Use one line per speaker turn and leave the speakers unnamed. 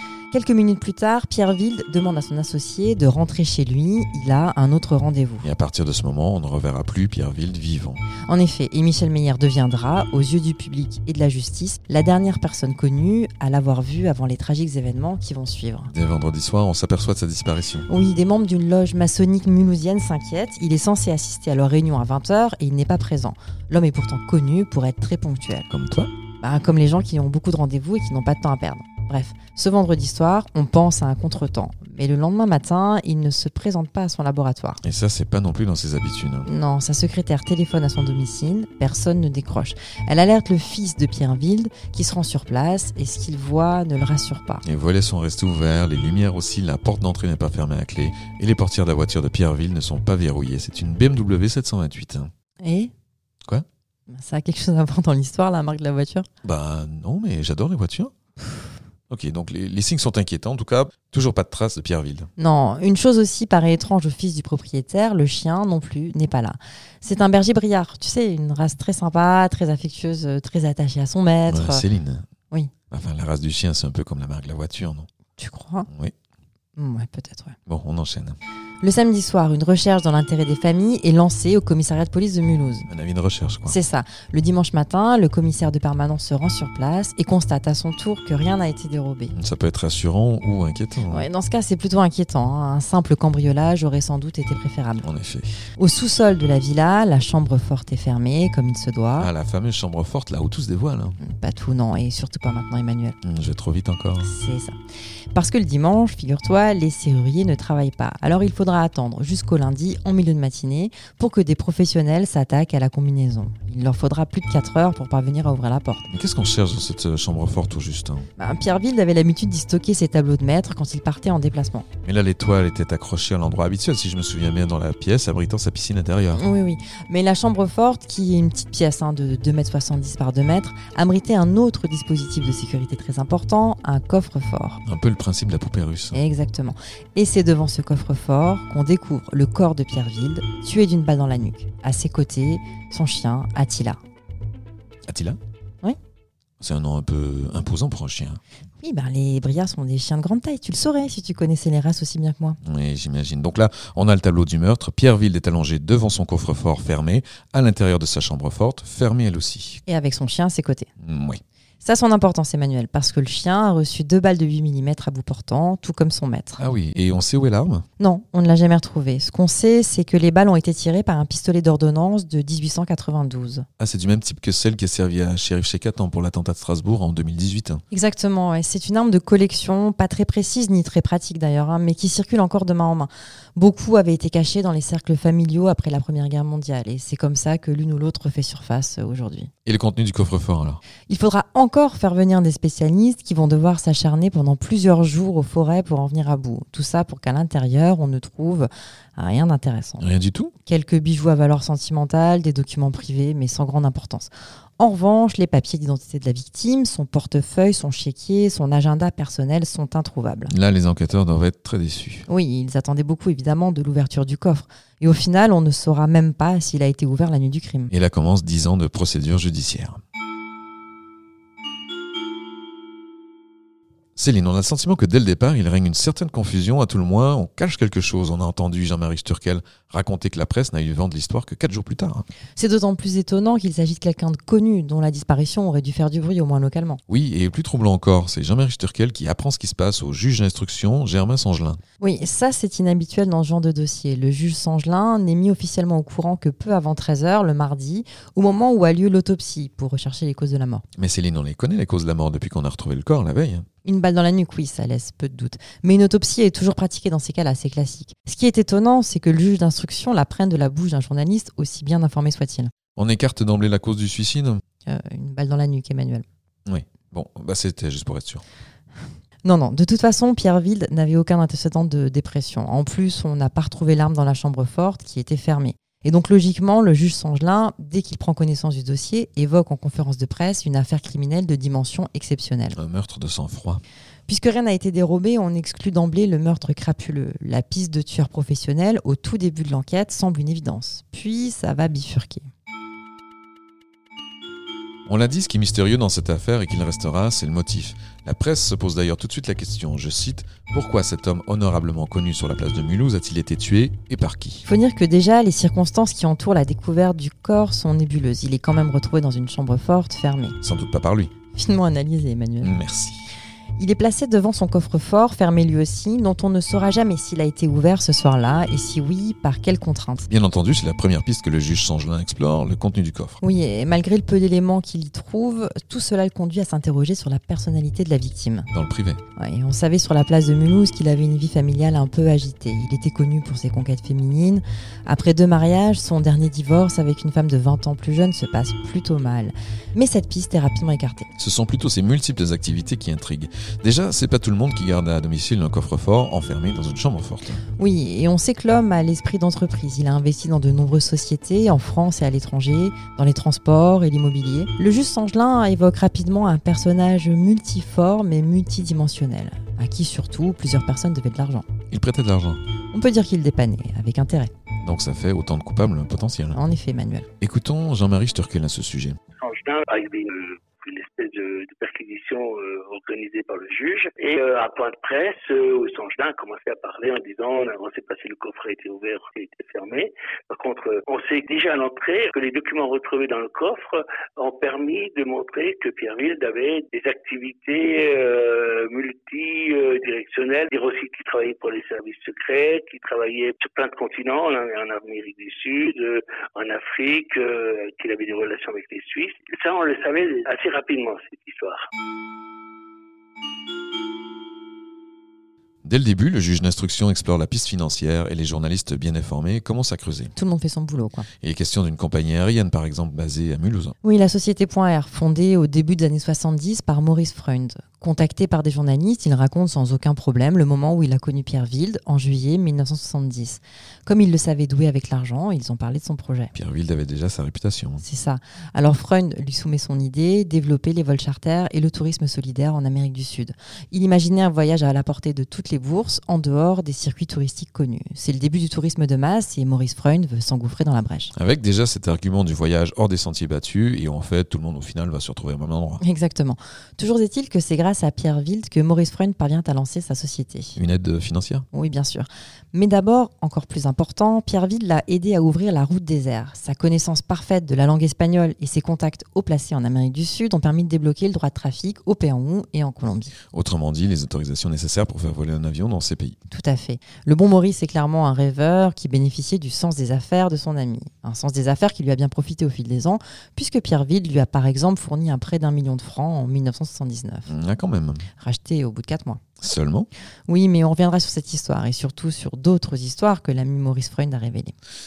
Quelques minutes plus tard, Pierre Wilde demande à son associé de rentrer chez lui. Il a un autre rendez-vous.
Et à partir de ce moment, on ne reverra plus Pierre Wilde vivant.
En effet, et Michel Meyer deviendra, aux yeux du public et de la justice, la dernière personne connue à l'avoir vu avant les tragiques événements qui vont suivre.
Dès vendredi soir, on s'aperçoit de sa disparition.
Oui, des membres d'une loge maçonnique mulhousienne s'inquiètent. Il est censé assister à leur réunion à 20h et il n'est pas présent. L'homme est pourtant connu pour être très ponctuel.
Comme toi
Bah, comme les gens qui ont beaucoup de rendez-vous et qui n'ont pas de temps à perdre. Bref, ce vendredi soir, on pense à un contretemps. Mais le lendemain matin, il ne se présente pas à son laboratoire.
Et ça, c'est pas non plus dans ses habitudes. hein.
Non, sa secrétaire téléphone à son domicile, personne ne décroche. Elle alerte le fils de Pierre Wilde qui se rend sur place et ce qu'il voit ne le rassure pas.
Les volets sont restés ouverts, les lumières aussi, la porte d'entrée n'est pas fermée à clé, et les portières de la voiture de Pierreville ne sont pas verrouillées. C'est une BMW 728. hein.
Et
Quoi
Ça a quelque chose à voir dans l'histoire, la marque de la voiture
Bah non, mais j'adore les voitures. Ok, donc les, les signes sont inquiétants. En tout cas, toujours pas de traces de Pierreville.
Non, une chose aussi paraît étrange au fils du propriétaire, le chien non plus n'est pas là. C'est un berger briard, tu sais, une race très sympa, très affectueuse, euh, très attachée à son maître.
Ouais, Céline.
Oui.
Enfin, la race du chien, c'est un peu comme la marque de la voiture, non
tu crois
Oui.
Hmm, Ouais, peut-être, ouais.
Bon, on enchaîne.
Le samedi soir, une recherche dans l'intérêt des familles est lancée au commissariat de police de Mulhouse.
Un avis de recherche, quoi.
C'est ça. Le dimanche matin, le commissaire de permanence se rend sur place et constate à son tour que rien n'a été dérobé.
Ça peut être rassurant ou inquiétant. hein.
Ouais, dans ce cas, c'est plutôt inquiétant. hein. Un simple cambriolage aurait sans doute été préférable.
En effet.
Au sous-sol de la villa, la chambre forte est fermée, comme il se doit.
Ah, la fameuse chambre forte, là où tout se dévoile. hein.
Pas tout, non, et surtout pas maintenant, Emmanuel.
Hum, Je vais trop vite encore.
C'est ça. Parce que le dimanche, figure-toi, les serruriers ne travaillent pas. Alors il faudra attendre jusqu'au lundi, en milieu de matinée, pour que des professionnels s'attaquent à la combinaison. Il leur faudra plus de 4 heures pour parvenir à ouvrir la porte.
Mais qu'est-ce qu'on cherche dans cette euh, chambre forte, au juste hein
Bah, Pierre Wilde avait l'habitude d'y stocker ses tableaux de maître quand il partait en déplacement.
Mais là, l'étoile était accrochée à l'endroit habituel, si je me souviens bien, dans la pièce abritant sa piscine intérieure.
Oui, oui. Mais la chambre forte, qui est une petite pièce hein, de 2m70 par 2m, abritait un autre dispositif de sécurité très important, un coffre-fort.
Un peu le principe de la poupée russe. hein.
Exactement. Et c'est devant ce coffre-fort qu'on découvre le corps de Pierre Wilde, tué d'une balle dans la nuque. À ses côtés, son chien, Attila.
Attila
Oui.
C'est un nom un peu imposant pour un chien.
Oui, ben les briards sont des chiens de grande taille, tu le saurais si tu connaissais les races aussi bien que moi.
Oui, j'imagine. Donc là, on a le tableau du meurtre. Pierreville est allongé devant son coffre-fort fermé, à l'intérieur de sa chambre forte, fermée elle aussi.
Et avec son chien à ses côtés.
Mm, Oui.
Ça a son importance, Emmanuel, parce que le chien a reçu deux balles de 8 mm à bout portant, tout comme son maître.
Ah oui, et on sait où est l'arme
Non, on ne l'a jamais retrouvé. Ce qu'on sait, c'est que les balles ont été tirées par un pistolet d'ordonnance de 1892.
Ah, c'est du même type que celle qui a servi à Shérif Chekatan pour l'attentat de Strasbourg en 2018. hein.
Exactement, ouais. c'est une arme de collection, pas très précise ni très pratique d'ailleurs, hein, mais qui circule encore de main en main. Beaucoup avaient été cachés dans les cercles familiaux après la Première Guerre mondiale, et c'est comme ça que l'une ou l'autre fait surface euh, aujourd'hui.
Et le contenu du coffre-fort, alors
Il faudra encore faire venir des spécialistes qui vont devoir s'acharner pendant plusieurs jours aux forêts pour en venir à bout. Tout ça pour qu'à l'intérieur, on ne trouve rien d'intéressant.
Rien du tout
Quelques bijoux à valeur sentimentale, des documents privés, mais sans grande importance. En revanche, les papiers d'identité de la victime, son portefeuille, son chéquier, son agenda personnel sont introuvables.
Là, les enquêteurs doivent être très déçus.
Oui, ils attendaient beaucoup évidemment de l'ouverture du coffre. Et au final, on ne saura même pas s'il a été ouvert la nuit du crime.
Et là commence 10 ans de procédure judiciaire. Céline, on a le sentiment que dès le départ, il règne une certaine confusion, à tout le moins, on cache quelque chose. On a entendu Jean-Marie Sturkel raconter que la presse n'a eu vent de l'histoire que quatre jours plus tard.
C'est d'autant plus étonnant qu'il s'agit de quelqu'un de connu, dont la disparition aurait dû faire du bruit, au moins localement.
Oui, et plus troublant encore, c'est Jean-Marie Sturkel qui apprend ce qui se passe au juge d'instruction, Germain Sangelin.
Oui, ça c'est inhabituel dans ce genre de dossier. Le juge Sangelin n'est mis officiellement au courant que peu avant 13h, le mardi, au moment où a lieu l'autopsie pour rechercher les causes de la mort.
Mais Céline, on les connaît les causes de la mort depuis qu'on a retrouvé le corps la veille.
Une balle dans la nuque, oui, ça laisse peu de doute. Mais une autopsie est toujours pratiquée dans ces cas-là, c'est classique. Ce qui est étonnant, c'est que le juge d'instruction la prenne de la bouche d'un journaliste, aussi bien informé soit-il.
On écarte d'emblée la cause du suicide
Euh, une balle dans la nuque, Emmanuel.
Oui. Bon, bah c'était juste pour être sûr.
Non, non, de toute façon, Pierre Wilde n'avait aucun antécédent de dépression. En plus, on n'a pas retrouvé l'arme dans la chambre forte qui était fermée. Et donc, logiquement, le juge Sangelin, dès qu'il prend connaissance du dossier, évoque en conférence de presse une affaire criminelle de dimension exceptionnelle.
Un meurtre de sang-froid.
Puisque rien n'a été dérobé, on exclut d'emblée le meurtre crapuleux. La piste de tueur professionnel, au tout début de l'enquête, semble une évidence. Puis, ça va bifurquer.
On l'a dit, ce qui est mystérieux dans cette affaire et qu'il restera, c'est le motif. La presse se pose d'ailleurs tout de suite la question, je cite, Pourquoi cet homme honorablement connu sur la place de Mulhouse a-t-il été tué et par qui
Il faut dire que déjà, les circonstances qui entourent la découverte du corps sont nébuleuses. Il est quand même retrouvé dans une chambre forte fermée.
Sans doute pas par lui.
Finement analysé, Emmanuel.
Merci.
Il est placé devant son coffre-fort, fermé lui aussi, dont on ne saura jamais s'il a été ouvert ce soir-là, et si oui, par quelles contraintes.
Bien entendu, c'est la première piste que le juge Sangelin explore, le contenu du coffre.
Oui, et malgré le peu d'éléments qu'il y trouve, tout cela le conduit à s'interroger sur la personnalité de la victime.
Dans le privé.
Ouais, et on savait sur la place de Mulhouse qu'il avait une vie familiale un peu agitée. Il était connu pour ses conquêtes féminines. Après deux mariages, son dernier divorce avec une femme de 20 ans plus jeune se passe plutôt mal. Mais cette piste est rapidement écartée.
Ce sont plutôt ses multiples activités qui intriguent. Déjà, c'est pas tout le monde qui garde à domicile un coffre-fort enfermé dans une chambre forte.
Oui, et on sait que l'homme a l'esprit d'entreprise. Il a investi dans de nombreuses sociétés, en France et à l'étranger, dans les transports et l'immobilier. Le juge Sangelin évoque rapidement un personnage multiforme et multidimensionnel, à qui surtout plusieurs personnes devaient de l'argent.
Il prêtait de l'argent.
On peut dire qu'il dépannait, avec intérêt.
Donc ça fait autant de coupables potentiels.
En effet, Emmanuel.
Écoutons Jean-Marie Sturkel à ce sujet.
Angelin a eu une, euh, une espèce de, de perquisition euh, organisée par le juge. Et euh, à point de presse, euh, Angelin a commencé à parler en disant on ne sait pas si le coffre a été ouvert ou s'il a été fermé. Par contre, euh, on sait déjà à l'entrée que les documents retrouvés dans le coffre ont permis de montrer que Pierre Wilde avait des activités euh, multidirectionnelles. Dire aussi qu'il travaillait pour les services secrets, qu'il travaillait sur plein de continents, en, en Amérique du Sud, euh, en Afrique, euh, qu'il avait des relations avec les Suisses. Ça, on le savait assez rapidement, cette histoire.
Dès le début, le juge d'instruction explore la piste financière et les journalistes bien informés commencent à creuser.
Tout le monde fait son boulot, quoi.
Il est question d'une compagnie aérienne, par exemple, basée à Mulhouse.
Oui, la société .r, fondée au début des années 70 par Maurice Freund. Contacté par des journalistes, il raconte sans aucun problème le moment où il a connu Pierre Wilde en juillet 1970. Comme il le savait doué avec l'argent, ils ont parlé de son projet.
Pierre Wilde avait déjà sa réputation.
C'est ça. Alors Freund lui soumet son idée, développer les vols charters et le tourisme solidaire en Amérique du Sud. Il imaginait un voyage à la portée de toutes les bourses en dehors des circuits touristiques connus. C'est le début du tourisme de masse et Maurice Freund veut s'engouffrer dans la brèche.
Avec déjà cet argument du voyage hors des sentiers battus, et en fait, tout le monde au final va se retrouver au même endroit.
Exactement. Toujours est-il que c'est grâce à Pierre Wilde que Maurice Freund parvient à lancer sa société.
Une aide financière
Oui, bien sûr. Mais d'abord, encore plus important, Pierre Ville l'a aidé à ouvrir la route des airs. Sa connaissance parfaite de la langue espagnole et ses contacts haut placés en Amérique du Sud ont permis de débloquer le droit de trafic au Pérou et en Colombie.
Autrement dit, les autorisations nécessaires pour faire voler un avion dans ces pays.
Tout à fait. Le bon Maurice est clairement un rêveur qui bénéficiait du sens des affaires de son ami. Un sens des affaires qui lui a bien profité au fil des ans, puisque Pierre Ville lui a par exemple fourni un prêt d'un million de francs en 1979,
Ah, quand même.
racheté au bout de quatre mois.
Seulement,
Oui, mais on reviendra sur cette histoire et surtout sur d'autres histoires que l'ami Maurice Freund a révélées.